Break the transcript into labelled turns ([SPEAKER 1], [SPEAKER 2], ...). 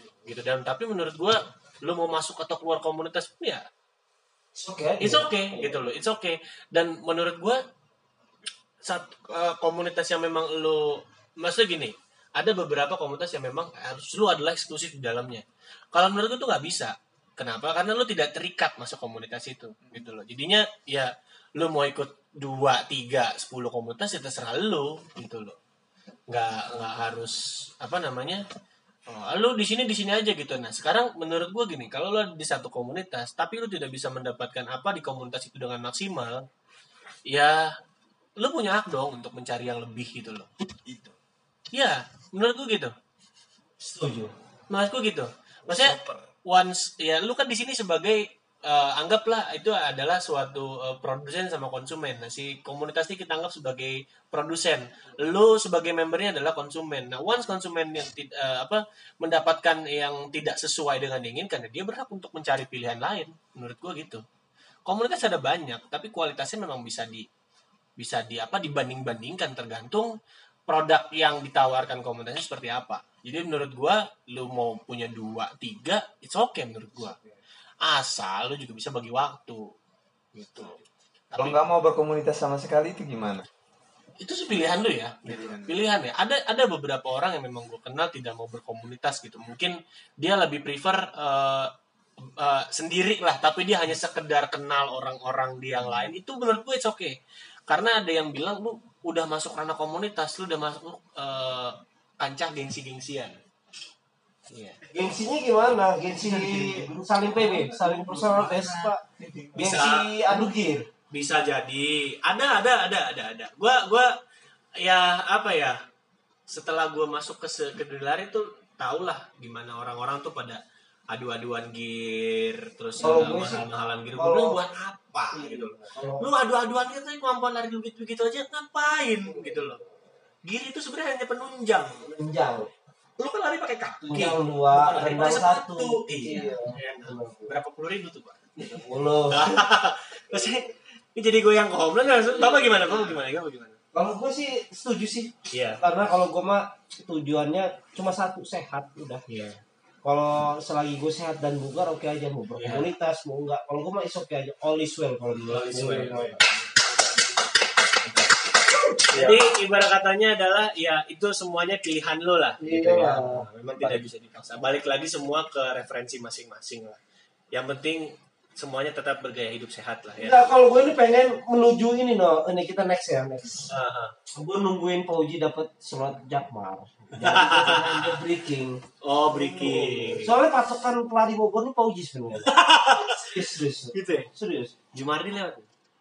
[SPEAKER 1] gitu. Dan tapi menurut gue lo mau masuk atau keluar komunitas pun ya
[SPEAKER 2] oke aja.
[SPEAKER 1] It's okay gitu loh, it's okay. Dan menurut gua satu eh, komunitas yang memang lu maksudnya gini, ada beberapa komunitas yang memang harus lu adalah eksklusif di dalamnya. Kalau menurut gua tuh nggak bisa. Kenapa? Karena lu tidak terikat masuk komunitas itu gitu loh. Jadinya ya lu mau ikut dua, tiga, sepuluh komunitas ya terserah lu gitu loh. Nggak nggak harus apa namanya Oh, lu di sini di sini aja gitu. Nah, sekarang menurut gua gini, kalau lu di satu komunitas tapi lu tidak bisa mendapatkan apa di komunitas itu dengan maksimal, ya lu punya hak dong untuk mencari yang lebih gitu loh. Itu. Ya, menurut gua gitu.
[SPEAKER 2] setuju
[SPEAKER 1] gua gitu. Maksudnya once ya lu kan di sini sebagai eh, anggaplah itu adalah suatu eh, produsen sama konsumen. Nah, si komunitas ini kita anggap sebagai produsen. Lu sebagai membernya adalah konsumen. Nah, once konsumen yang tid- eh, apa mendapatkan yang tidak sesuai dengan diinginkan, ya dia berhak untuk mencari pilihan lain. Menurut gua gitu. Komunitas ada banyak, tapi kualitasnya memang bisa di bisa di apa dibanding-bandingkan tergantung produk yang ditawarkan komunitasnya seperti apa. Jadi menurut gua lu mau punya dua, tiga, it's okay menurut gua. Asal lu juga bisa bagi waktu. Gitu.
[SPEAKER 3] Kalau nggak mau berkomunitas sama sekali itu gimana?
[SPEAKER 1] itu sih pilihan lu ya. Pilihan ya. Ada ada beberapa orang yang memang gua kenal tidak mau berkomunitas gitu. Mungkin dia lebih prefer eh, eh, sendiri lah, tapi dia hanya sekedar kenal orang-orang di yang lain. Itu menurut gue it's okay. Karena ada yang bilang lu udah masuk ranah komunitas, lu udah masuk eh, kancah gengsi-gengsian. Iya.
[SPEAKER 2] Gengsinya gimana? Gengsi saling PB, saling personal pak. Gengsi adu gear.
[SPEAKER 1] bisa jadi. Ada ada ada ada ada. Gua gua ya apa ya setelah gua masuk ke ke dunia lari tuh tau lah gimana orang-orang tuh pada adu-aduan gear terus
[SPEAKER 2] gue sih-
[SPEAKER 1] mahal-mahalan gear.
[SPEAKER 2] Kalau-
[SPEAKER 1] gua bilang buat apa? Gitu loh. Lu adu-aduan gear tapi kemampuan lari begitu begitu aja ngapain? Gitu loh. Gear itu sebenarnya hanya penunjang.
[SPEAKER 2] Menjang.
[SPEAKER 1] Lu kan lari pakai kaki
[SPEAKER 2] dua,
[SPEAKER 1] Bukan lari
[SPEAKER 2] rendang
[SPEAKER 1] pakai
[SPEAKER 2] satu.
[SPEAKER 1] sepatu. iya,
[SPEAKER 2] Iya.
[SPEAKER 1] berapa puluh ribu tuh pak
[SPEAKER 2] Mulu.
[SPEAKER 1] terus ini jadi goyang ke home run bapak gimana bapak gimana bapak gimana
[SPEAKER 2] Kalau gue sih setuju sih.
[SPEAKER 1] iya
[SPEAKER 2] Karena kalau gue mah tujuannya cuma satu sehat udah.
[SPEAKER 1] iya
[SPEAKER 2] Kalau selagi gue sehat dan bugar oke aja mau berkomunitas mau enggak. Kalau gue mah is oke aja. All is well kalau dulu.
[SPEAKER 1] All is well. Jadi ibarat katanya adalah ya itu semuanya pilihan lo lah gitu
[SPEAKER 2] Iya.
[SPEAKER 1] ya. Memang tidak bisa dipaksa. Balik lagi semua ke referensi masing-masing lah. Yang penting semuanya tetap bergaya hidup sehat lah ya.
[SPEAKER 2] Nah, kalau gue ini pengen menuju ini no, ini kita next ya next.
[SPEAKER 1] Aha.
[SPEAKER 2] Gue nungguin Pauji dapat slot Jakmar. Jadi breaking.
[SPEAKER 1] Oh, breaking.
[SPEAKER 2] Soalnya patokan pelari Bogor ini Pauji sebenarnya. Serius, serius.
[SPEAKER 1] Gitu ya.
[SPEAKER 2] Serius.
[SPEAKER 1] Jumardi lewat.